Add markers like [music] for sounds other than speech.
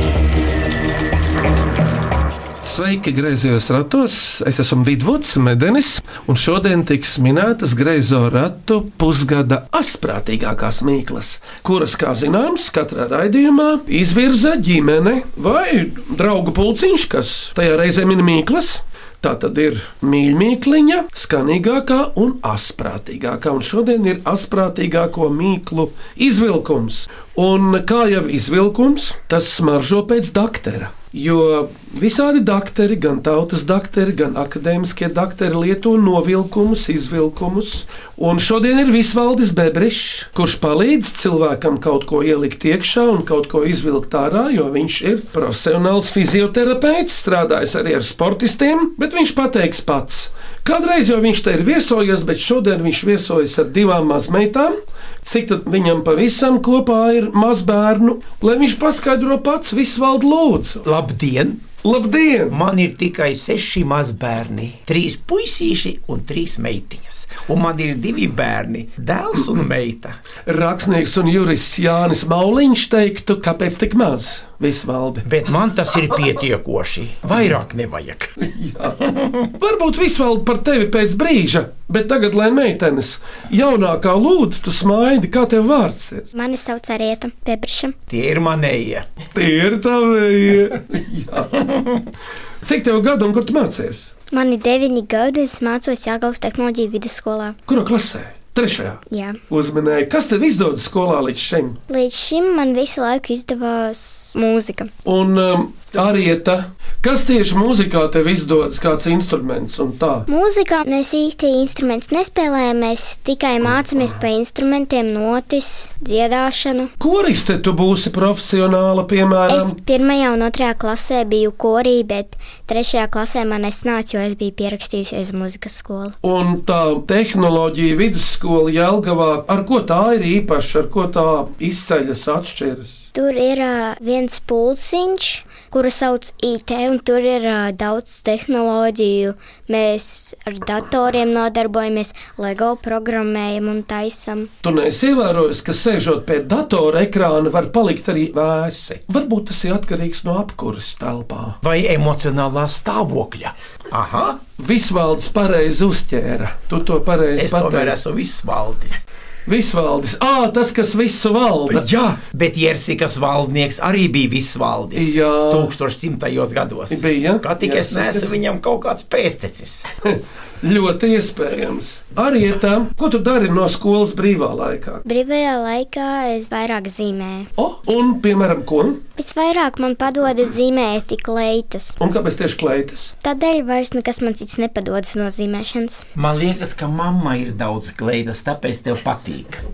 Sveiki, grazījos ratos. Es esmu Vidvuds Medenis, un šodien tiks minētas grazo ratu pusgada asprātīgākās mīklas, kuras, kā zināms, katrā raidījumā izvirza ģimene vai draugu pulciņš, kas tajā reizē min mīklas. Tā tad ir mīļākā, skanīgākā un asprātīgākā. Un šodien ir asprātīgāko mīklu izvilkums. Un kā jau izvilkums, tas smaržo pēc daktera. Jo visādi dakteri, gan tautas dakteri, gan akadēmiskie dakteri lieto novilkumus, izvilkumus. Un šodien ir visvaldis Bebrišs, kurš palīdz cilvēkam kaut ko ielikt iekšā un kaut ko izvilkt ārā, jo viņš ir profesionāls fizioterapeits, strādājis arī ar sportistiem, bet viņš pateiks pats. Kādreiz jau viņš te ir viesojies, bet šodien viņš viesojas ar divām mazmeitām. Cik tad viņam pavisam kopā ir mazbērnu, lai viņš paskaidro pats visvaldu lūdzu. Labdien! Labdien! Man ir tikai seši mazbērni, trīs puisīši un trīs meitiņas. Un man ir divi bērni, dēls un meita. Rakstnieks un jurists Jānis Mauliņš teiktu, kāpēc tik maz visvaldi? Bet man tas ir pietiekoši. Vairāk nevajag. Varbūt visvaldi par tevi pēc brīža, bet tagad, lai meitenes, jaunākā lūdzu, tu smaidi, kā tev vārds ir. Mani sauc Arieta Pebriša. Tie ir manējie. Tie ir [laughs] tavi. Cik tev gadu un kur tu mācies? Man ir deviņi gadi, es mācos Jāgaunas tehnoloģiju vidusskolā. Kurā klasē? Trešajā. Jā. Uzmanēji, kas tev izdodas skolā līdz šim? Līdz šim man visu laiku izdevās mūzika. Un um, Arieta, kas tieši mūzikā tev izdodas, kāds instruments un tā? Mūzikā mēs īsti instruments nespēlējam, mēs tikai mācāmies pa instrumentiem, notis, dziedāšanu. Koriste tu būsi profesionāla, Es piemēram, pirmajā un otrajā klasē biju korī, bet trešajā klasē man nesnāca, jo es biju pierakstījusies uz mūzikas skolu. un tā tehnoloģija vidusskola Jelgavā. Ar ko tā ir īpaša, ar ko tā izceļas atšķiras? Tur ir ā, viens pulciņš, kuru sauc IT, un tur ir ā, daudz tehnoloģiju. Mēs ar datoriem nodarbojamies, LEGO programmējam un taisam. Tu neesi ievērojis, ka sēžot pie datora ekrāna var palikt arī vēsi. Varbūt tas ir atkarīgs no apkuras telpā. Vai emocionālā stāvokļa? Aha, Visvalds pareizi uzķēra. Tu to pareizi es tomēr pateici. esmu visvaldis. Visvaldis, ah, tas, kas visu valda. Jā, bet Jersikas valdnieks arī bija visvaldis. Jā. 1100. gados. Bija, Kā tikai es Jersikas. neesmu viņam kaut kāds pēstecis. [laughs] Ļoti iespējams. Arī tam, ko tu dari no skolas brīvā laikā. Brīvajā laikā es vairāk zīmēju. O, un, piemēram, ko? Visvairāk man padodas zīmēt tik leitas. Un kāpēc tieši kleitas? Tādēļ vairs nekas man cits nepadodas no zīmēšanas. Man liekas, ka mamma ir daudz kleitas, tāpēc tev patīk.